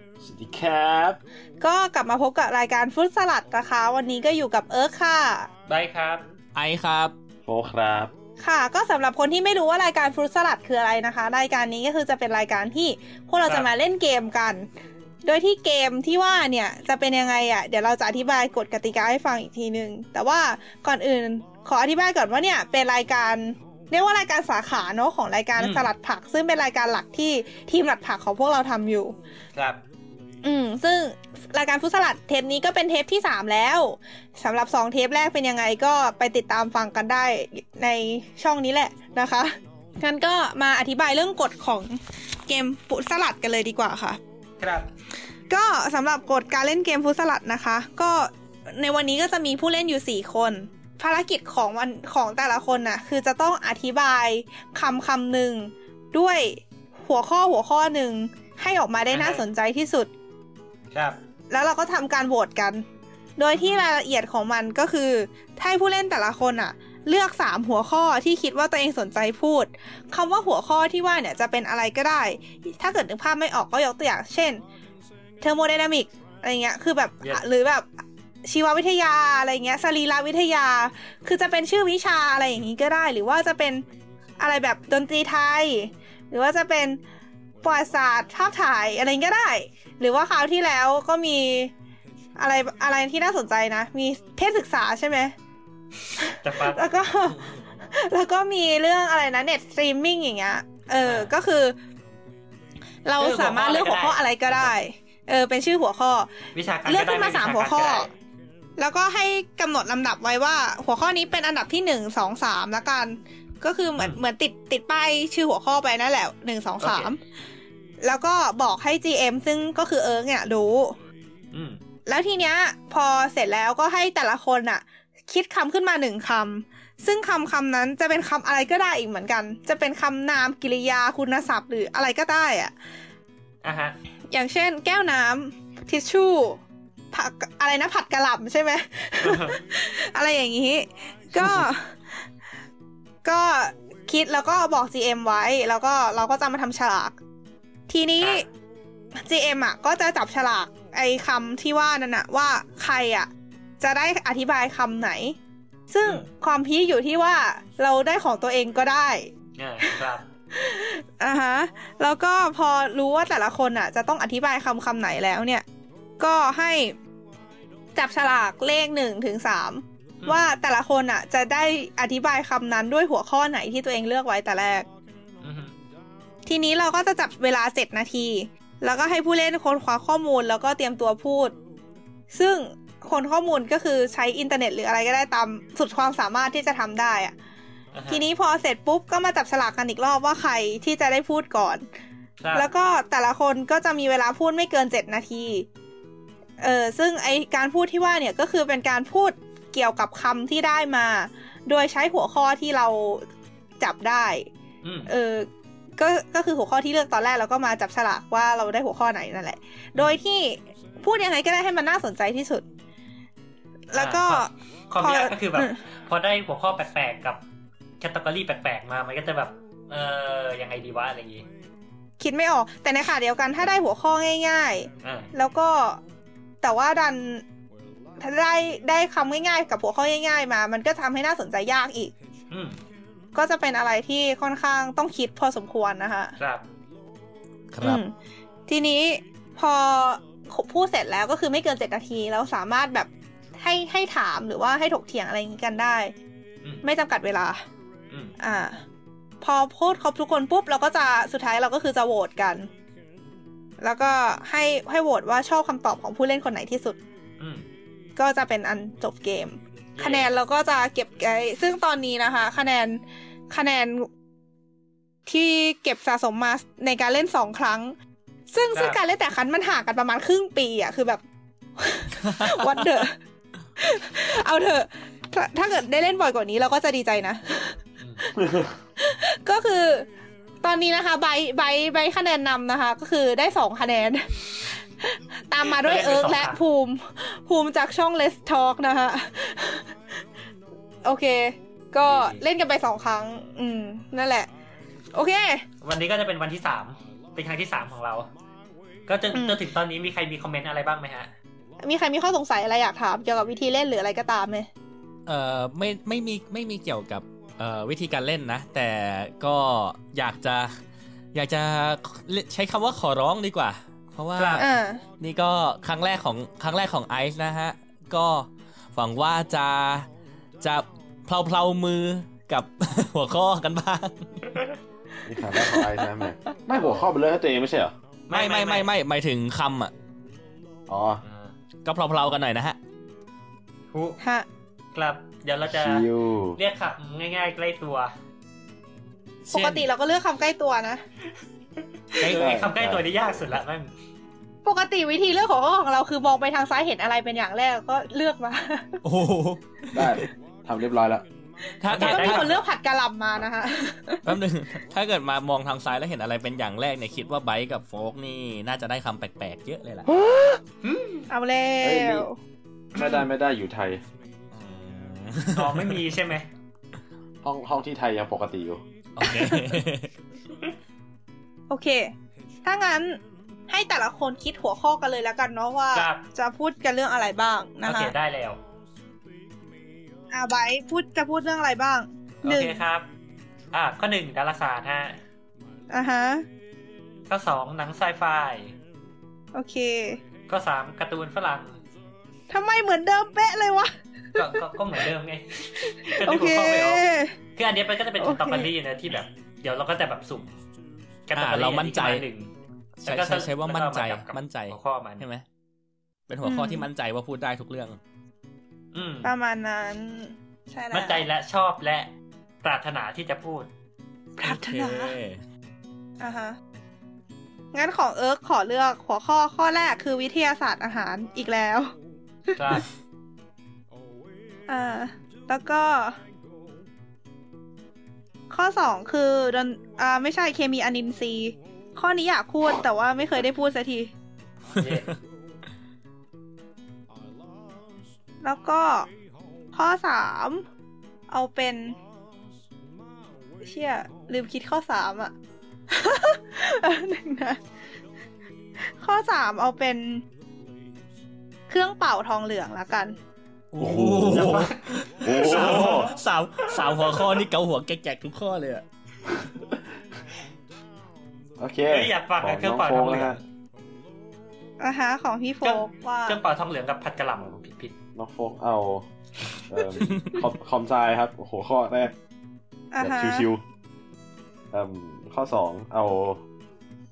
สวัสดีครับ ก็กลับมาพบกับรายการฟุตสลัดนะคะ วันนี้ก็อยู่กับเอิร์กค่ะ ได้ครับ ไอครับ โอครับ ค่ะ ก็สำหรับคนที่ไม่รู้ว่ารายการฟรุตสลัดคืออะไรนะคะ รายการนี้ก็คือจะเป็นรายการที่พวกเรา ครั จะ บ มาเล่นเกมกัน โดยที่เกมที่ว่าเนี่ยจะเป็นยังไงอะ่ะ เดี๋ยวเราจะอธิบายกฎกติกาให้ฟังอีกทีนึง แต่ว่าก่อนอื่นขออธิบายก่อนว่าเนี่ยเป็นรายการเรียกว่ารายการสาขาเนาะของรายการ อืม สลัดผัก ซึ่งเป็นรายการหลักที่ทีมหลัดผักของพวกเราทำอยู่ ครับ อืม ซึ่งรายการฟุตสลัดเทปนี้ก็เป็นเทปที่ 3 แล้วสำหรับ 2 เทปแรกเป็นยังไงก็ไปติดตามฟังกันได้ในช่องนี้แหละนะคะงั้นก็มาอธิบายเรื่องกฎของเกมฟุตสลัดกันเลยดีกว่าค่ะ ครับ ก็สำหรับกฎการเล่นเกมฟุตสลัดนะคะ ก็ในวันนี้ก็จะมีผู้เล่นอยู่ 4 คน ภารกิจของวันของแต่ละคนน่ะคือจะต้องอธิบายคำคำหนึ่งด้วยหัวข้อหัวข้อหนึ่งให้ออกมาได้น่าสนใจที่สุด ครับ แล้วเราก็ทำการโหวตกัน โดยที่รายละเอียดของมันก็คือให้ผู้เล่นแต่ละคนอะเลือก 3 หัวข้อที่คิดว่าตัวเองสนใจพูดคำว่าหัวข้อที่ว่าเนี่ยจะเป็นอะไรก็ได้ ถ้าเกิดนึกภาพไม่ออกก็ยกตัวอย่าง เช่น เทอร์โมไดนามิกอะไรเงี้ย คือแบบ Yes หรือแบบชีววิทยาอะไรเงี้ย สรีรวิทยา คือจะเป็นชื่อวิชาอะไรอย่างนี้ก็ได้ หรือว่าจะเป็นอะไรแบบดนตรีไทย หรือว่าจะเป็นประวัติศาสตร์ภาพถ่ายอะไรก็ได้ หรือว่าคราวที่แล้วก็มีอะไรอะไรที่น่าสนใจนะ มีเพศศึกษาใช่ไหม จะฟัด แล้วก็ แล้วก็มีเรื่องอะไรนะเน็ตสตรีมมิ่งอย่างเงี้ย เออ อ่า ก็คือ เราสามารถเลือกหัวข้ออะไรก็ได้ เออ เป็นชื่อหัวข้อ วิชาการ เลือกขึ้นมา ได้ สาม ไช หัวข้อ กรก็ได้ แล้วก็ให้กำหนดลำดับไว้ว่า หัวข้อนี้เป็นอันดับที่หนึ่งสองสามละกัน ก็คือเหมือนเหมือนติดติดป้ายชื่อหัวข้อไปนั่นแหละหนึ่งสองสามแล้วก็บอกให้ GM ซึ่งก็คือเอิร์กเนี่ยรู้ อืม แล้วทีเนี้ยพอเสร็จแล้วก็ให้แต่ละคนอะคิดคำขึ้นมาหนึ่งคำซึ่งคำคำนั้นจะเป็นคำอะไรก็ได้อีกเหมือนกัน จะเป็นคำนามกริยาคุณศัพท์หรืออะไรก็ได้อะ อ่ะฮะ อย่างเช่น แก้วน้ำทิชชู่ผักอะไรนะผัดกระหล่ำใช่ไหม อะไรอย่างนี้ ก็ ก็คิดแล้วก็บอก GM ไว้ แล้วก็เราก็จะมาทำฉลาก ทีนี้ ครับ GM อ่ะ ก็จะจับฉลากไอ้คำที่ว่านั่นน่ะ ว่าใครอ่ะ จะได้อธิบายคำไหน ซึ่ง อืม ความพีคอยู่ที่ว่าเราได้ของตัวเองก็ได้ อ่าครับ อ่าฮะแล้วก็พอรู้ว่าแต่ละคนอ่ะ จะต้องอธิบายคำคำไหนแล้วเนี่ย ก็ให้จับฉลากเลขหนึ่งถึงสาม อืม ว่าแต่ละคนอ่ะ จะได้อธิบายคำนั้นด้วยหัวข้อไหนที่ตัวเองเลือกไว้แต่แรก อือฮึ ทีนี้เราก็จะจับเวลาเจ็ดนาที แล้วก็ให้ผู้เล่นค้นคว้าข้อมูลแล้วก็เตรียมตัวพูด ซึ่งคนข้อมูลก็คือใช้อินเทอร์เน็ตหรืออะไรก็ได้ตามสุดความสามารถที่จะทำได้อ่ะ อ่าฮะ ทีนี้พอเสร็จปุ๊บก็มาจับฉลากกันอีกรอบว่าใครที่จะได้พูดก่อน ครับ แล้วก็แต่ละคนก็จะมีเวลาพูดไม่เกินเจ็ดนาที เออซึ่งไอการพูดที่ว่าเนี่ยก็คือเป็นการพูดเกี่ยวกับคำที่ได้มา โดยใช้หัวข้อที่เราจับได้ อืม เออก็ก็คือหัวข้อที่เลือกตอนแรกแล้วก็มาจับฉลากว่าเราได้หัวข้อไหนนั่นแหละ โดยที่พูดยังไงก็ได้ให้มันน่าสนใจที่สุด แล้วก็ อ่าความความยากก็คือแบ อื บ ม พอได้หัวข้อแปลกๆกับแคตตากรีแปลกๆมา มันก็จะแบบ เออยังไงดีวะอะไรอย่างงี้ คิดไม่ออก แต่ในขณะเดียวกันถ้าได้หัวข้อง่าย ๆ อ่า แล้วก็แต่ว่าดันถ้าได้ได้คำง่ายๆ กับหัวข้อง่าย ๆ มา มันก็ทำให้น่าสนใจยากอีก อืม ก็จะเป็นอะไรที่ค่อนข้างต้องคิดพอสมควรนะคะ ครับ อืมทีนี้พอพูดเสร็จแล้วก็คือไม่เกินเจ็ดนาที แล้วสามารถแบบให้ให้ถามหรือว่าให้ถกเถียงอะไรอย่างนี้กันได้ อืม ไม่จำกัดเวลา อืม อ่า พอพูดครบทุกคนปุ๊บเราก็จะสุดท้ายเราก็คือจะโหวตกัน แล้วก็ให้ให้โหวตว่าชอบคำตอบของผู้เล่นคนไหนที่สุด อืม ก็จะเป็นอันจบเกม คะแนนเราก็จะเก็บไว้ซึ่งตอนนี้นะคะ คะแนนคะแนนที่เก็บสะสมมาในการเล่นสองครั้ง ซึ่งซึ่งการเล่นแต่ครั้นมันห่างกันประมาณครึ่งปีอ่ะคือแบบ วัดเดอเอาเถอะถ้าถ้าเกิดได้เล่นบ่อยกว่านี้เราก็จะดีใจนะ อืม ก็คือตอนนี้นะคะ ใบใบใบคะแนนนำนะคะ ก็คือได้สองคะแนน ตามมาด้วยเอิร์กและภูมิ ภูมิจากช่อง Let's Talk นะคะ โอเค ก็เล่นกันไปสองครั้ง อืม นั่นแหละ โอเค วันนี้ก็จะเป็นวันที่สามเป็นครั้งที่สามของเรา ก็จน อืม จนถึงตอนนี้มีใครมีคอมเมนต์อะไรบ้างไหมฮะ มีใครมีข้อสงสัยอะไรอยากถาม เกี่ยวกับวิธีเล่นหรืออะไรก็ตามไหม เอ่อไม่ไม่มีไม่มีเกี่ยวกับเอ่อวิธีการเล่นนะ แต่ก็อยากจะอยากจะใช้คำว่าขอร้องดีกว่า เพราะว่า ครับ เออ นี่ก็ครั้งแรกของครั้งแรกของไอซ์นะฮะ ก็หวังว่าจะจะเพลาเพลาๆมือกับ หัวข้อกันบ้าง นี่ขาดแรกของไอซ์นะแม่ไม่หัวข้อเป็นเรื่องให้ตัวเองไม่ใช่เหรอ ไม่ไม่ไม่ไม่หมายถึงคำอ่ะ อ๋อ อืม ก็เพลาเพลาๆกันหน่อยนะฮะ ทุ ฮะ ครับเดี๋ยวเราจะ ชิว เรียกขับง่ายๆใกล้ตัว ป เช่น กติเราก็เลือกคำใกล้ตัวนะ เอ้ย ไอ้คำใกล้ตัวนี่ยากสุดละแม่ง ปกติวิธีเลือกของข้อของเราคือมองไปทางซ้ายเห็นอะไรเป็นอย่างแรกก็เลือกมา โอ้โห ได้ทำเรียบร้อยแล้ว ถ้า แล้ ถ้า ก็มีวถ้า คนเลือกผัดกะหล่ำมานะคะ แป๊บนึง ถ้าเกิดมามองทางซ้ายแล้วเห็นอะไรเป็นอย่างแรกเนี่ยคิดว่าไบค์กับโฟกนี่น่าจะได้คำแปลกๆเยอะเลยล่ะ เอาแล้ เอ้ยมี ว ไม่ได้ไม่ได้อยู่ไทย อื ม อ๋อไม่มีใช่ไหม ห้องห้องที่ไทยยังปกติอยู่ โอเค โอเค ถ้างั้นให้แต่ละคนคิดหัวข้อกันเลยแล้วกันเนาะว่า ครับ จะพูดกันเรื่องอะไรบ้างนะ โอเค คะ ได้แล้ว อาไบร์ทพูดจะพูดเรื่องอะไรบ้าง โอ หนึ่ง เคครับ อ่ะข้อหนึ่งดาราศาสตร์ฮะ อ่ะฮะ ข้อสองหนังไซไฟ โอเค ข้อสามการ์ตูนฝรั่ง ทำไมเหมือนเดิมเป๊ะเลยวะ ก็ก็ก็เหมือนเดิมไงก็ โอ นึเคกหัวข้อไม่ออกคืออันเนี้ยมันก็จะเป็น โอเค ตอกรีนะที่แบบ เดี๋ยวเราก็จะแบบสุ่มแคตตก อ่าเรามั่นใจ อัที่มาหนึ่ง ใช้ แล้วก็ ใช้ใช้ว่ามั่นใจ แล้วก็าจับกับ มั่นใจ หัวข้อมัน ใช่ไหมเป็นหัวข้อที่มั่นใจว่าพูดได้ทุกเรื่อง อืม ประมาณนั้น ใช่แล้ว มั่นใจและชอบและปรารถนาที่จะพูด ปรารถนา โอเค อ่าฮะ งั้นของเอิร์กขอเลือกหัวข้อข้อแรกคือวิทยาศาสตร์อาหารอีกแล้ว ครับ อ่า แล้วก็ ข้อสองคือดนอ่าไม่ใช่เคมีอนินทรีย์ ข้อนี้อยากพูดแต่ว่าไม่เคยได้พูดสักที เย้ แล้วก็ข้อสามเอาเป็น เชี่ยลืมคิดข้อสามอะ หนึ่งนะข้อสามเอาเป็น เครื่องเป่าทองเหลืองละกัน โอ้โห แล้วก็ โอ้โห สาวสาวสาวหัวข้อนี่เกาหัวแกกๆทุกข้อเลยอะ โอเค เฮ้ยอยากฟังนะเครื่องเป่าทองเหลือง นะคะของพี่โฟกว่า เครื่องเป่าทองเหลืองกับผัดกะหล่ำผิดผิด น้องโฟกเอาเอิ่มคอมคอมไซายครับหัวข้อแรก อ่า แบบ ฮะ ชิวๆเอิ่มข้อสองเอา